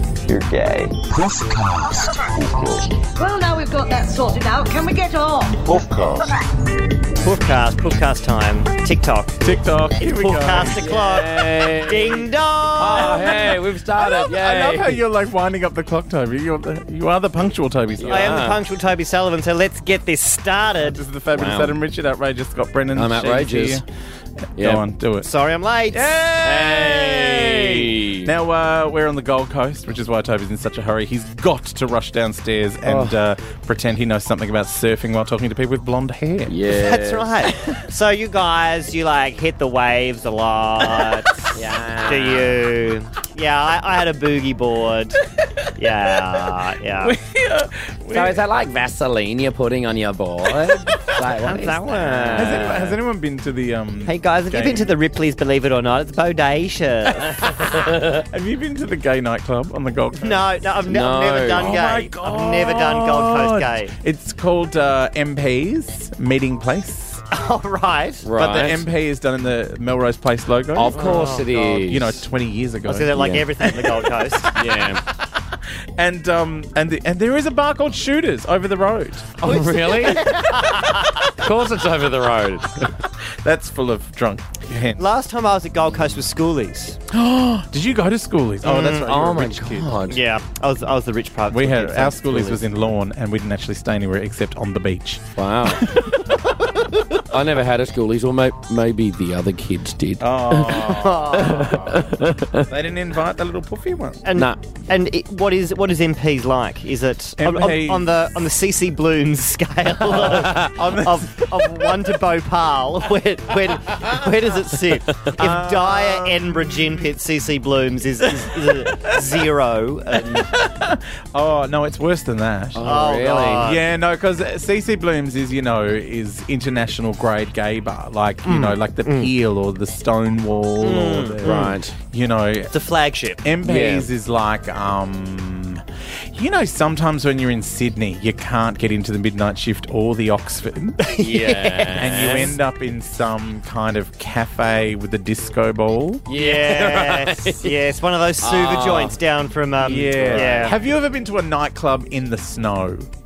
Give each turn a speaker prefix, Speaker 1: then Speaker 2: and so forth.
Speaker 1: You're gay. Puffcast.
Speaker 2: Well, now we've got that sorted out, can we get on?
Speaker 1: Puffcast.
Speaker 3: Puffcast, Puffcast time. TikTok.
Speaker 4: TikTok. Here
Speaker 3: we Puffcast go. o'clock. Yay. Ding dong.
Speaker 4: Oh, hey, we've started.
Speaker 3: I love-
Speaker 4: Yay.
Speaker 3: I love
Speaker 4: how you're like winding up the clock, Toby. You're the, you are the punctual Toby.
Speaker 3: I am the punctual Toby Sullivan, so let's get this started.
Speaker 4: This is the fabulous
Speaker 5: Wow.
Speaker 4: Adam Richard, outrageous Scott Brennan.
Speaker 5: I'm
Speaker 4: She's
Speaker 5: outrageous.
Speaker 4: here.
Speaker 5: Yeah.
Speaker 4: Go on, do it.
Speaker 3: Sorry I'm late.
Speaker 4: Hey!
Speaker 5: Hey.
Speaker 4: Now uh, we're on the Gold Coast, which is why Toby's in such a hurry. He's got to rush downstairs
Speaker 3: Oh.
Speaker 4: and uh, pretend he knows something about surfing while talking to people with blonde hair.
Speaker 5: Yeah.
Speaker 3: That's right. so you guys, you like hit the waves a lot.
Speaker 5: Yeah.
Speaker 3: Do you? Yeah, I, I had a boogie board. Yeah, yeah.
Speaker 5: So is that like Vaseline you're putting on your board? like, what
Speaker 3: How's
Speaker 5: is
Speaker 3: that one?
Speaker 4: Has, anyone, has anyone been to the um?
Speaker 3: Hey guys, have you been to the Ripley's? Believe it or not, it's bodacious.
Speaker 4: Have you been to the gay nightclub on the Gold Coast?
Speaker 3: no, no, I've, ne-
Speaker 5: No.
Speaker 3: I've never done
Speaker 5: Oh
Speaker 3: gay.
Speaker 4: my
Speaker 3: I've never done Gold Coast gay.
Speaker 4: It's called uh, MP's Meeting Place.
Speaker 3: All right.
Speaker 5: Right.
Speaker 4: But the MP is done in the Melrose Place logo.
Speaker 5: Of course it is.
Speaker 4: You know, 20 years ago.
Speaker 3: I see that like
Speaker 5: Yeah.
Speaker 3: everything on the Gold Coast.
Speaker 5: yeah.
Speaker 4: And um and the, and there is a bar called Shooters over the road.
Speaker 5: Oh, really? of course it's over the road.
Speaker 4: That's full of drunk. hen.
Speaker 3: Last time I was at Gold Coast was schoolies.
Speaker 4: Did you go to schoolies? Oh, that's right. you were
Speaker 5: Oh,
Speaker 4: a
Speaker 5: my
Speaker 4: rich kid.
Speaker 5: God.
Speaker 3: Yeah, I was Mm, I was the rich private.
Speaker 4: We
Speaker 3: school
Speaker 4: had
Speaker 3: kid, so
Speaker 4: our schoolies
Speaker 3: schoolies.
Speaker 4: was in lawn and we didn't actually stay anywhere except on the beach.
Speaker 5: Wow. I never had a schoolies, or may- maybe the other kids did.
Speaker 4: Oh. they didn't invite the little puffy one.
Speaker 3: And
Speaker 5: Nah.
Speaker 3: and it, what is what is MPs like? Is it on, on-
Speaker 4: MPs.
Speaker 3: on the on the CC Bloom scale of, of, of one to Bhopal? Where, where where does it sit? If Dyer Edinburgh Gin Pit CC Blooms is, is, is a zero, uh, and,
Speaker 4: Oh, no, it's worse than that.
Speaker 3: oh
Speaker 5: really?
Speaker 3: God.
Speaker 4: Yeah, no, because CC Blooms is you know is international grade gay bar, like you
Speaker 3: Mm.
Speaker 4: know, like the Peel or the Stonewall or the,
Speaker 5: Right.
Speaker 4: You know,
Speaker 3: it's a flagship.
Speaker 4: MPs
Speaker 5: Yeah.
Speaker 4: is like um, you know, sometimes when you're in Sydney, you can't get into the midnight shift or the Oxford,
Speaker 5: Yeah.
Speaker 4: and you end up in some kind of cafe with a disco ball.
Speaker 3: Yes, yes, one of those suva
Speaker 5: Ah.
Speaker 3: joints down from um, yeah,
Speaker 4: Have you ever been to a nightclub in the snow?